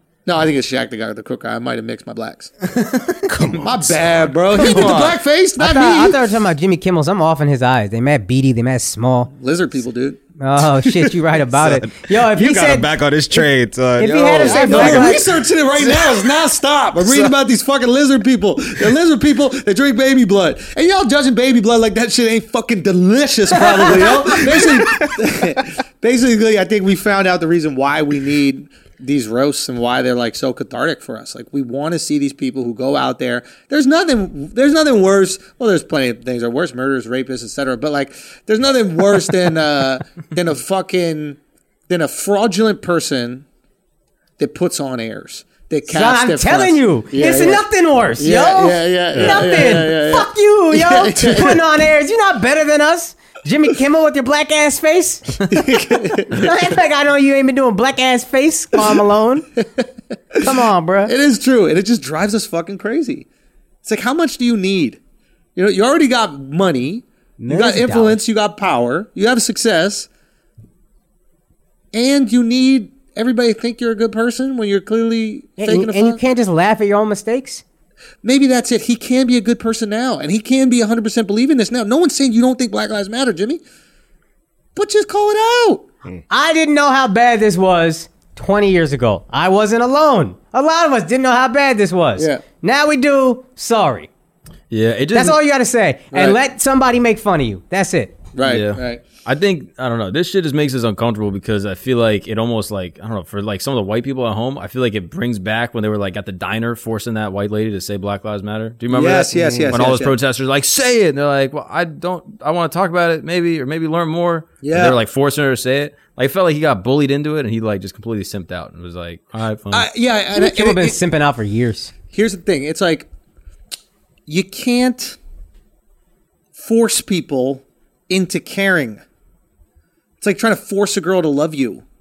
No, I think it's Shaq the guy with the crook eye. I might have mixed my blacks. Come on, my bad, bro. He did the black face, I not thought, I me. thought we were talking about Jimmy Kimmel. Something off in his eyes. They mad beady. They mad small. Lizard people, dude. Oh shit, you right about it. Yo, if you he got said him back on his uh, trade, son. if he Yo, had him say I know black you're lives- researching it right now. It's not stop. I'm reading about these fucking lizard people. They're lizard people that drink baby blood. And y'all judging baby blood like that shit ain't fucking delicious, probably, yo. Basically, basically, I think we found out the reason why we need these roasts and why they're like so cathartic for us. Like we want to see these people who go out there. There's nothing there's nothing worse. Well, there's plenty of things that are worse, murders, rapists, etc. But like there's nothing worse than uh than a fucking than a fraudulent person that puts on airs. That casts John, I'm their telling fronts. you, Yeah, it's yeah. nothing worse, Yeah, yo. yeah, yeah, yeah, nothing. yeah, yeah, yeah. Fuck you, yo. Yeah, yeah. Putting on airs, you're not better than us. Jimmy Kimmel with your black ass face. Act like I know you ain't been doing black ass face, Carl Malone. Come on, bro. It is true, and it just drives us fucking crazy. It's like, how much do you need? You know, you already got money, you got Millions of influence, you got power, you have success, and you need everybody to think you're a good person when you're clearly faking And, a and you fuck. can't just laugh at your own mistakes. Maybe that's it. He can be a good person now, and he can be 100 percent believing this now. No one's saying you don't think Black Lives Matter, Jimmy, but just call it out. I didn't know how bad this was 20 years ago. I wasn't alone. A lot of us didn't know how bad this was. Yeah. Now we do. Sorry. Yeah, it just That's all you got to say. And Right. let somebody make fun of you. That's it. Right, yeah. right. I think I don't know. This shit just makes us uncomfortable because I feel like it almost like I don't know for like some of the white people at home. I feel like it brings back when they were like at the diner forcing that white lady to say Black Lives Matter. Do you remember? Yes, that? yes, yes, When yes, all those yes. protesters like say it, and they're like, "Well, I don't. I want to talk about it, maybe, or maybe learn more." Yeah. they're like forcing her to say it. Like, it felt like he got bullied into it, and he like just completely simped out and was like, "All right, fine." Uh, yeah, and, Jimmy and Kimmel it- been it- simping out for years. here's the thing it's like you can't force people into caring it's like trying to force a girl to love you